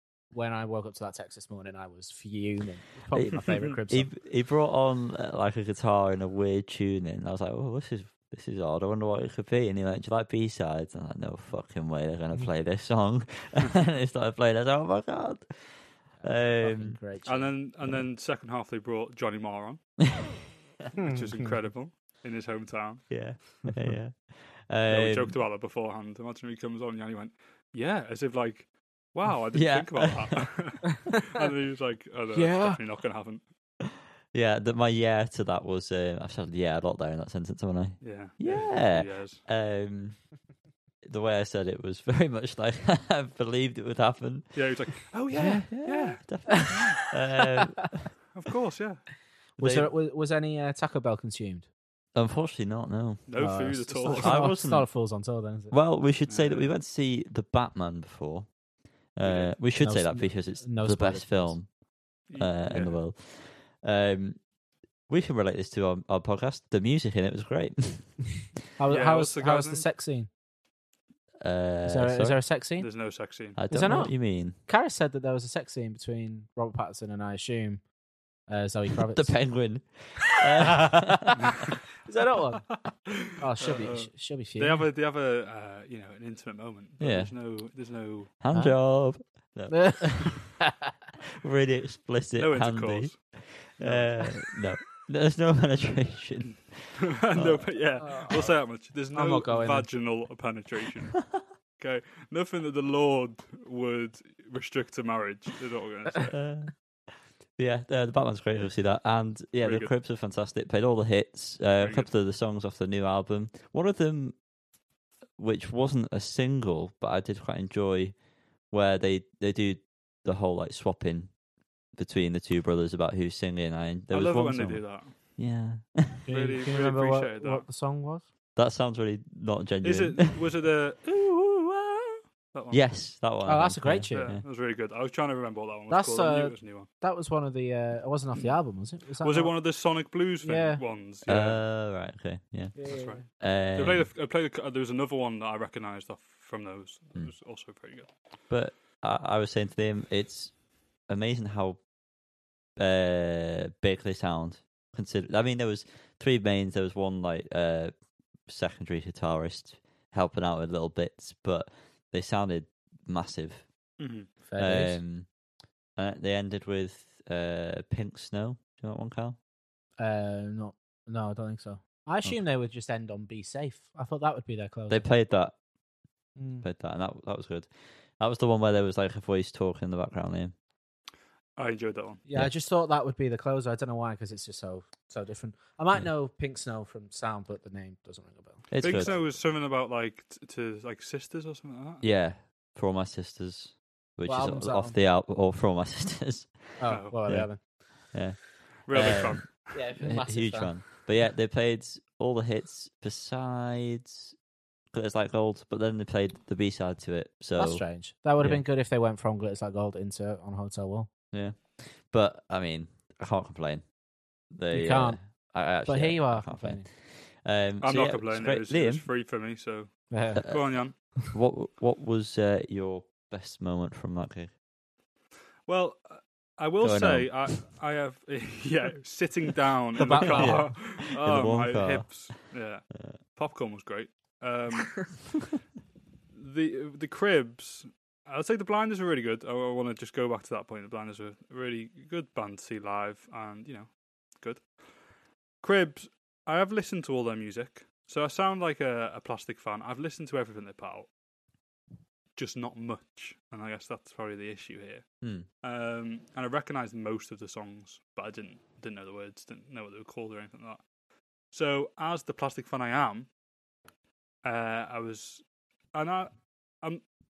when I woke up to that text this morning, I was fuming. Probably my favorite crib he song. he brought on uh, like a guitar and a weird tuning. and I was like, oh, this is this is odd. I wonder what it could be. And he went, do you like B sides? I'm like, no fucking way. They're gonna play this song. and he started playing. I was like, oh my god. Fucking Um, great. And then and then second half they brought Johnny Marr on, which Hmm, is Mm-hmm. incredible in his hometown. yeah, yeah. Yeah, we Um, joked about that beforehand. Imagine he comes on and he went, "Yeah," as if like, "Wow, I didn't Yeah. think about that." and then he was like, "Oh no, Yeah. that's definitely not gonna happen." yeah, that my yeah to that was uh, I've said yeah a lot there in that sentence, haven't I? Yeah, Yeah. Yes. Um, the way I said it was very much like I believed it would happen. Yeah, he was like, "Oh yeah, yeah, definitely. um, of course, yeah." was they- there was, was any uh, Taco Bell consumed? Unfortunately, not no. No Oh, food it's- at it's all. not- It's I not, it's wasn't. not a fool's on tour then, is it? Well, we should say that we No. went to see the Batman before. We did. Uh, we should No say s- that because it's no the spoiler, best please. film uh, in the Yeah. world. Um, we can relate this to our, our podcast. The music in it was great. How, Yeah, how, what's was, the how guy's was the name? sex scene? Uh, Is, there, sorry? is there a sex scene? There's no sex scene. I there don't know not? what you mean. Karis said that there was a sex scene between Robert Pattinson and I assume uh, Zoe Kravitz. The penguin. Uh, Is that that one? Oh, she'll Uh, be uh, sh- she'll be They fuming. have a they have a uh, you know an intimate moment. But Yeah. There's no there's no hand Ah. job. That's Really explicit. no handy. intercourse. Uh, no, there's no penetration. no, but yeah, we'll say that much. There's I'm no not going then. vaginal penetration. okay, nothing that the Lord would restrict to marriage. Is what we're gonna say. Uh, yeah, uh, the Batman's great. You'll see that, and yeah, Very the good. Crips are fantastic. Played all the hits, uh, Very a couple of the songs off the new album. One of them, which wasn't a single, but I did quite enjoy, where they they do the whole like swapping between the two brothers about who's singing. I there I was love it one when song. they do that. Yeah, Can you- Really- can you really remember what, appreciate that. what the song was? that sounds really not genuine. Is it? Was it a? ooh, ooh, ah? That one. yes, that Oh, one. I that's think, a great Yeah, yeah, yeah. that was really good. I was trying to remember what that one was That's, called. I knew uh, it was a new one. That was one of the. Uh, it wasn't off the album, was it? that Was it not- one of the Sonic Blues thing Yeah. ones? Uh, right. Okay. Yeah. Yeah, That's yeah, right. yeah. Um, They played. The, I played. The, there was another one that I recognised off from those. Mm. It was also pretty good. But I, I was saying to them, it's amazing how uh, big they sound. Consider, I mean, there was three mains. There was one like uh, secondary guitarist helping out with little bits, but they sounded massive. Mm-hmm. Fair dues. um, and they ended with uh, Pink Snow. Do you know that one, Carl? Uh, not. No, I don't think so. I assume they would just end on "Be Safe." I thought that would be their close. They played that, Mm. played that, and that that was good. That was the one where there was like a voice talking in the background. Liam. I enjoyed that one. Yeah, Yeah. I just thought that would be the closer. I don't know why, because it's just so so different. I might Yeah. know Pink Snow from sound, but the name doesn't ring a bell. It's Big good. Snow was something about like t- to like sisters or something like that. Yeah, for all my sisters, which What album's is that off on? the album, or for all my sisters. Oh, Oh, well, yeah. yeah. then. Real big Um, fan. Yeah, A massive huge fan. one. But yeah, they played all the hits besides Glitters Like Gold, but then they played the B side to it. That's So, strange. That would have yeah. been good if they went from Glitters Like Gold into On Hotel Wall. but I mean, I can't complain. They, You can't. Uh, I I actually, but here you I are can't complaining. complain. Um, I'm so not yeah, complaining. It It's was, great. it was Liam, free for me. So Yeah. Uh, go on, Jan. what what was uh, your best moment from that gig? Well, uh, I will Going say I, I have yeah sitting down The in the back row. car. the Oh warm my car. hips. Yeah, Uh, popcorn was great. Um, the the cribs. I'd say the blinders were really good. I, I want to just go back to that point. The blinders were a really good band to see live, and you know, good. Cribs. I have listened to all their music, so I sound like a, a plastic fan. I've listened to everything they put out, just not much, and I guess that's probably the issue here hmm. um, and I recognised most of the songs, but I didn't didn't know the words, didn't know what they were called or anything like that. So, as the plastic fan I am, uh, I was, and I, I'm.